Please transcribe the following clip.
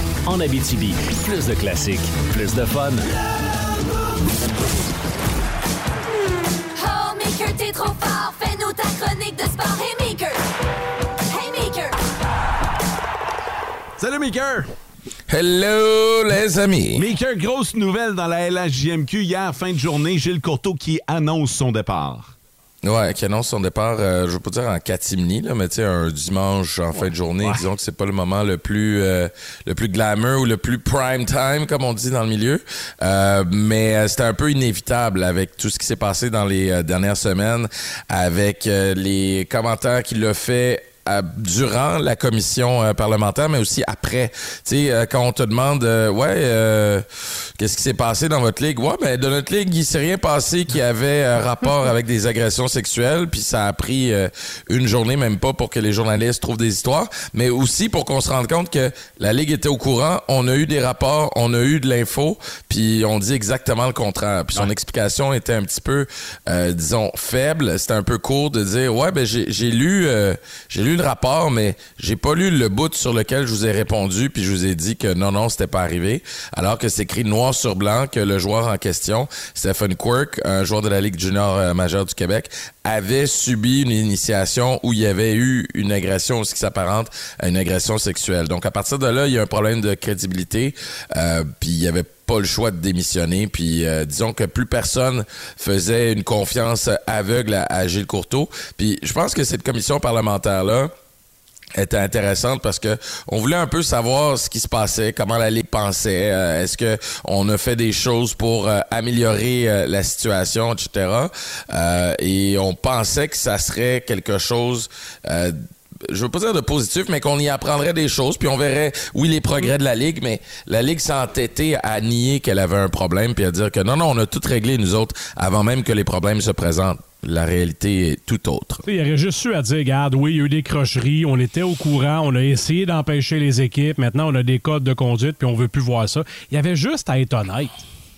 En Abitibi, plus de classiques, plus de fun. Oh, Maker, t'es trop fort. Fais-nous ta chronique de sport. Hey, Maker. Hey, Maker. Salut, Maker! Hello, les amis! Maker, grosse nouvelle dans la LHJMQ hier, fin de journée, Gilles Courteau qui annonce son départ. Ouais, qui annonce son départ, euh, je veux pas dire en catimini, là, mais tu sais, un dimanche en fin de journée, disons que c'est pas le moment le plus, euh, le plus glamour ou le plus prime time, comme on dit dans le milieu. Euh, mais euh, c'était un peu inévitable avec tout ce qui s'est passé dans les euh, dernières semaines, avec euh, les commentaires qu'il a fait à- durant la commission euh, parlementaire, mais aussi après. Tu sais, euh, quand on te demande, euh, ouais, euh, qu'est-ce qui s'est passé dans votre ligue? Ouais, ben, de notre ligue, il s'est rien passé qui avait euh, rapport avec des agressions sexuelles, puis ça a pris euh, une journée, même pas, pour que les journalistes trouvent des histoires, mais aussi pour qu'on se rende compte que la ligue était au courant, on a eu des rapports, on a eu de l'info, puis on dit exactement le contraire. Puis son explication était un petit peu, euh, disons, faible. C'était un peu court de dire, ouais, ben, j'ai j'ai lu, euh, j'ai lu le rapport, mais j'ai pas lu le bout sur lequel je vous ai répondu, puis je vous ai dit que non, non, c'était pas arrivé. Alors que c'est écrit noir sur blanc que le joueur en question, Stephen Quirk, un joueur de la Ligue junior euh, majeure du Québec, avait subi une initiation où il y avait eu une agression, ce qui s'apparente à une agression sexuelle. Donc, à partir de là, il y a un problème de crédibilité, euh, puis il y avait pas le choix de démissionner. Puis euh, disons que plus personne faisait une confiance aveugle à, à Gilles Courteau. Puis je pense que cette commission parlementaire-là, était intéressante parce que on voulait un peu savoir ce qui se passait, comment la ligue pensait, euh, est-ce que on a fait des choses pour euh, améliorer euh, la situation, etc. Euh, et on pensait que ça serait quelque chose. euh, je veux pas dire de positif, mais qu'on y apprendrait des choses, puis on verrait, oui, les progrès de la Ligue, mais la Ligue s'est entêtée à nier qu'elle avait un problème, puis à dire que non, non, on a tout réglé, nous autres, avant même que les problèmes se présentent. La réalité est tout autre. Tu sais, Il aurait juste eu à dire, regarde, oui, il y a eu des crocheries, on était au courant, on a essayé d'empêcher les équipes, maintenant on a des codes de conduite, puis on veut plus voir ça. Il y avait juste à être honnête.